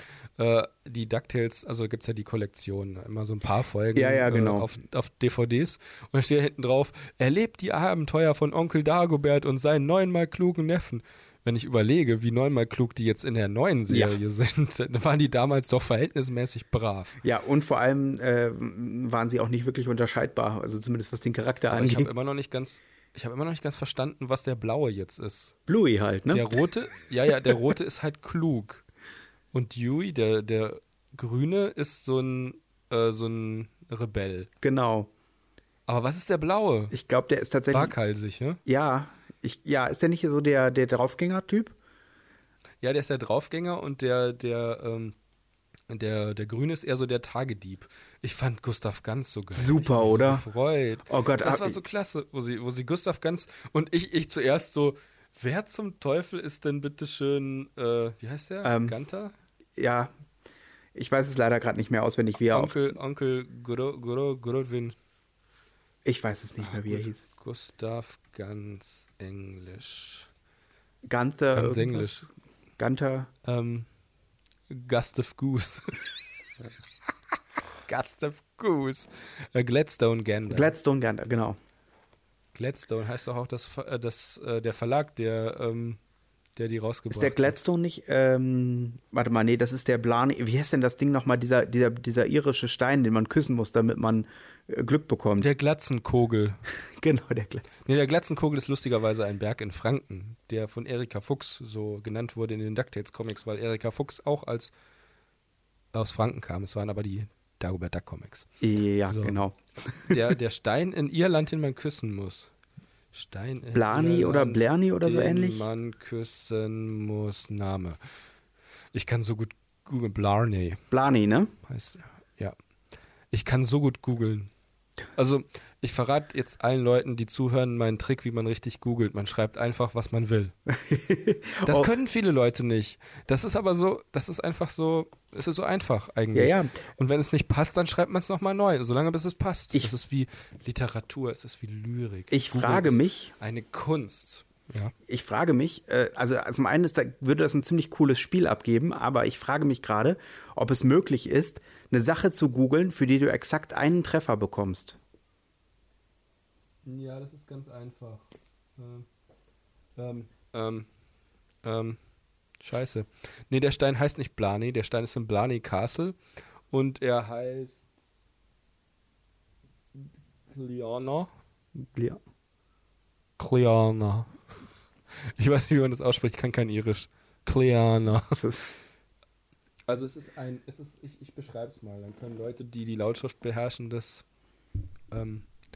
äh, die DuckTales, also gibt es ja die Kollektion, immer so ein paar Folgen Ja, ja, genau. äh, auf, auf DVDs. Und da steht ja hinten drauf, erlebt die Abenteuer von Onkel Dagobert und seinen neunmal klugen Neffen. Wenn ich überlege, wie neunmal klug die jetzt in der neuen Ja. Serie sind, dann waren die damals doch verhältnismäßig brav. Ja, und vor allem äh, waren sie auch nicht wirklich unterscheidbar, also zumindest was den Charakter Aber ich habe angeht. immer noch nicht ganz, ich habe immer noch nicht ganz verstanden, was der Blaue jetzt ist. Bluey halt, ne? Der rote, ja, ja, der rote ist halt klug. Und Dewey, der, der grüne, ist so ein, äh, so ein Rebell. Genau. Aber was ist der blaue? Ich glaube, der ist tatsächlich. Waghalsig, ne? Ja, ich, ja, ist der nicht so der, der Draufgänger-Typ? Ja, der ist der Draufgänger und der, der, ähm, der, der Grüne ist eher so der Tagedieb. Ich fand Gustav Ganz so geil. Super, ich hab mich oder? So gefreut. Oh Gott, das ah, war so klasse, wo sie, wo sie Gustav Ganz und ich, ich zuerst so, Wer zum Teufel ist denn bitteschön, äh, wie heißt der? Ähm, Ganter? Ja, ich weiß es leider gerade nicht mehr auswendig, wie er auf. Onkel, Onkel Gro, Gro, Grodwin. Ich weiß es nicht mehr, wie er hieß. Gustav ganz Englisch. Gunther. Ganz irgendwas? Englisch. Gunther. Ähm, Gustav Goose. Gustav Goose. Äh, Gladstone Gander. Gladstone Gunther, genau. Gladstone heißt doch auch das, Ver- äh, das, äh, der Verlag, der, ähm, der die rausgebracht Ist der Gladstone nicht, ähm, warte mal, nee, das ist der Plan, wie heißt denn das Ding nochmal, dieser, dieser, dieser irische Stein, den man küssen muss, damit man äh, Glück bekommt. Der Glatzenkogel. genau, der Gla Nee, der Glatzenkogel ist lustigerweise ein Berg in Franken, der von Erika Fuchs so genannt wurde in den DuckTales Comics, weil Erika Fuchs auch als aus Franken kam. Es waren aber die Dagobert Duck Comics. Ja, So. genau. Der, der Stein in Irland, den man küssen muss. Stein in Blani oder Irland, Blerni oder so den ähnlich? man küssen muss. Name. Ich kann so gut googeln. Blarney. Blani, ne? Heißt, ja. Ich kann so gut googeln. Also, ich verrate jetzt allen Leuten, die zuhören, meinen Trick, wie man richtig googelt. Man schreibt einfach, was man will. Das Oh. können viele Leute nicht. Das ist aber so, das ist einfach so, es ist so einfach Ja, eigentlich. ja. Und wenn es nicht passt, dann schreibt man es nochmal neu, solange bis es passt. Ich- es ist wie Literatur, es ist wie Lyrik. Ich Googeln frage ist mich- Eine Kunst. Ja. Ich frage mich, äh, also zum einen ist, da, würde das ein ziemlich cooles Spiel abgeben, aber ich frage mich gerade, ob es möglich ist, eine Sache zu googeln, für die du exakt einen Treffer bekommst. Ja, das ist ganz einfach. Ähm, ähm, ähm, ähm, scheiße. Nee, der Stein heißt nicht Blarney, der Stein ist in Blarney Castle und er heißt Cleona. Ja. Cleona. Ich weiß nicht, wie man das ausspricht, ich kann kein Irisch. Cleona. Das ist, Also es ist ein, es ist, ich, ich beschreibe es mal, dann können Leute, die die Lautschrift beherrschen, das, ähm,